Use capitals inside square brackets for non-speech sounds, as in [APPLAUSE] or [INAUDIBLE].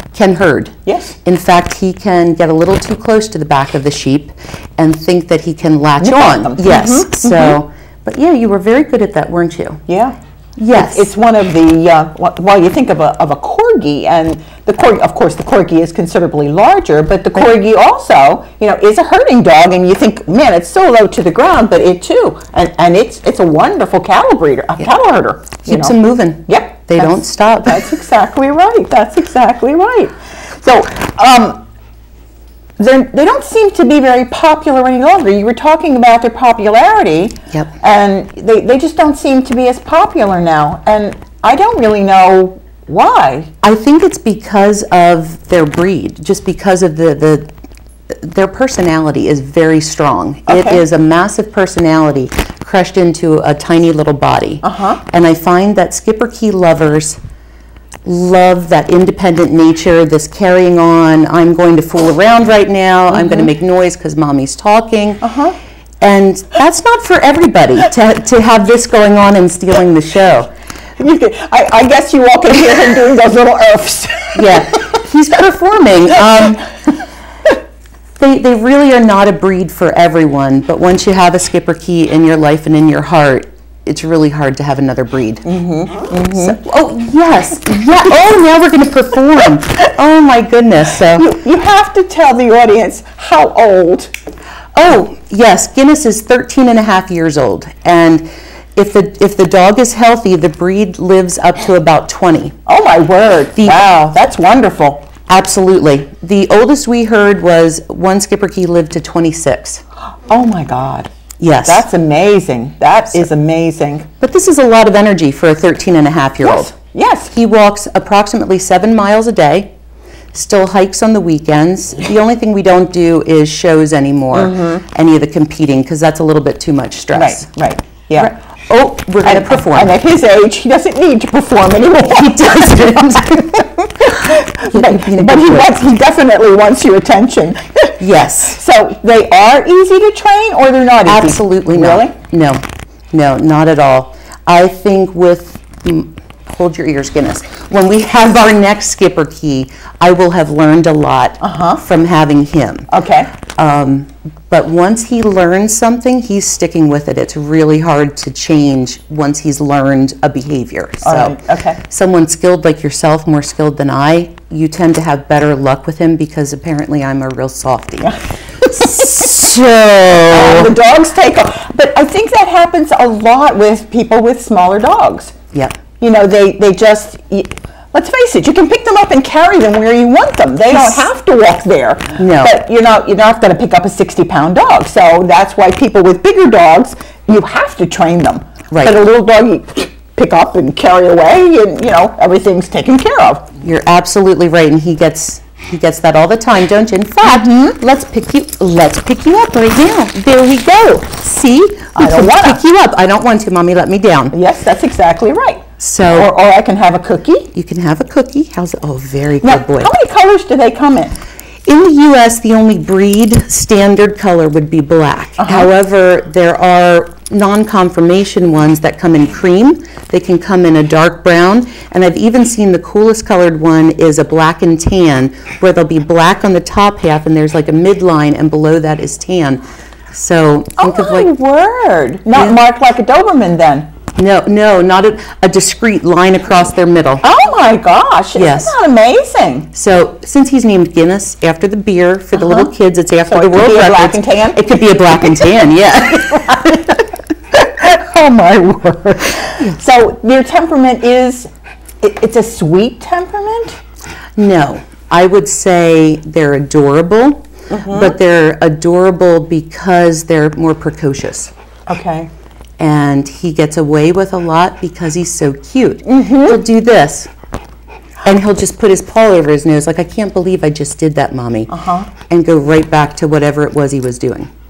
can herd. Yes. In fact, he can get a little too close to the back of the sheep and think that he can latch on. them. Yes. Mhm, So, but yeah, you were very good at that, weren't you? Yeah. Yes. It's one of the, uh, well, you think of a, of a corgi, and the corgi, of course, the corgi is considerably larger, but the corgi also, you know, is a herding dog, and you think, man, it's so low to the ground, but it too, and, and it's it's a wonderful cattle breeder, a cattle herder. you Keeps know. him moving. Yep, They don't stop. That's exactly right. That's exactly right. So, um, they're, they don't seem to be very popular any longer. You were talking about their popularity. Yep. And they, they just don't seem to be as popular now. And I don't really know why. I think it's because of their breed, just because of the, the their personality is very strong. It Okay. is a massive personality crushed into a tiny little body. Uh-huh. And I find that Schipperke lovers love that independent nature, this carrying on, I'm going to fool around right now, I'm going to make noise because mommy's talking. Mm-hmm. Uh-huh. And that's not for everybody [LAUGHS] to, to have this going on and stealing the show. You I, I guess you walk in here and doing those little earths. yeah, [LAUGHS] he's performing. Um, they, they really are not a breed for everyone, but once you have a Schipperke in your life and in your heart, it's really hard to have another breed. Mm-hmm. So, oh, yes. Yeah. Oh, now we're going to perform. Oh, my goodness. So, you, you have to tell the audience how old. oh, yes. Guinness is 13 and a half years old. And if the, if the dog is healthy, the breed lives up to about 20. Oh my word. wow, that's wonderful. Absolutely. The oldest we heard was one Schipperke lived to 26. Oh my God. Yes. That's amazing. That is amazing. But this is a lot of energy for a 13 and a half year old. Yes. Yes. He walks approximately seven miles a day, still hikes on the weekends. The only thing we don't do is shows anymore, any of the competing, because that's a little bit too much Mm-hmm. Right, stress. right. Yeah. Oh, we're going to perform. and at his age, he doesn't need to perform anymore. he doesn't. [LAUGHS] but, but he wants, he definitely wants your attention. [LAUGHS] yes. so they are easy to train, or they're not easy. Absolutely not. Really? No, no, not at all. I think with, mm, hold your ears, Guinness. When we have our next Schipperke, I will have learned a lot Uh-huh. from having him. Okay. Um, but once he learns something, he's sticking with it. It's really hard to change once he's learned a behavior. So, right, okay. someone skilled like yourself, more skilled than I, you tend to have better luck with him because apparently I'm a real softie. [LAUGHS] so, the dogs take off. But I think that happens a lot with people with smaller dogs. yep. You know, they, they just, let's face it, you can pick them up and carry them where you want them. They don't have to walk there. No. But you know, you're not going to pick up a 60 pound dog. So that's why people with bigger dogs, you have to train them. Right. But a little dog, you pick up and carry away, and you know, everything's taken care of. You're absolutely right, and he gets he gets that all the time, don't you? In fact, Mm-hmm. let's pick you let's pick you up right now. There we go. See, we I don't wanna. pick you up. I don't want to, mommy. Let me down. Yes, that's exactly right. So Or, or I can have a cookie. you can have a cookie. How's it? Oh, very Now, good boy. how many colors do they come in? In the U.S., the only breed standard color would be black. Uh-huh. However, there are non-conformation ones that come in cream. They can come in a dark brown, and I've even seen the coolest colored one is a black and tan, where there'll be black on the top half, and there's like a midline, and below that is tan. So Oh think of my like word! Not Yeah. marked like a Doberman then. No, no, not a, a discrete line across their middle. Oh my gosh! Yes. Isn't that amazing? So since he's named Guinness after the beer for the little kids, it's after. So the it could world be a black and tan? It could be a black and tan, [LAUGHS] yeah. [LAUGHS] Oh my word! So your temperament is, it, it's a sweet temperament. No, I would say they're adorable, Mm-hmm. but they're adorable because they're more precocious. Okay. And he gets away with a lot because he's so cute. Mm-hmm. He'll do this. And he'll just put his paw over his nose, like, I can't believe I just did that, mommy. Uh-huh. And go right back to whatever it was he was doing.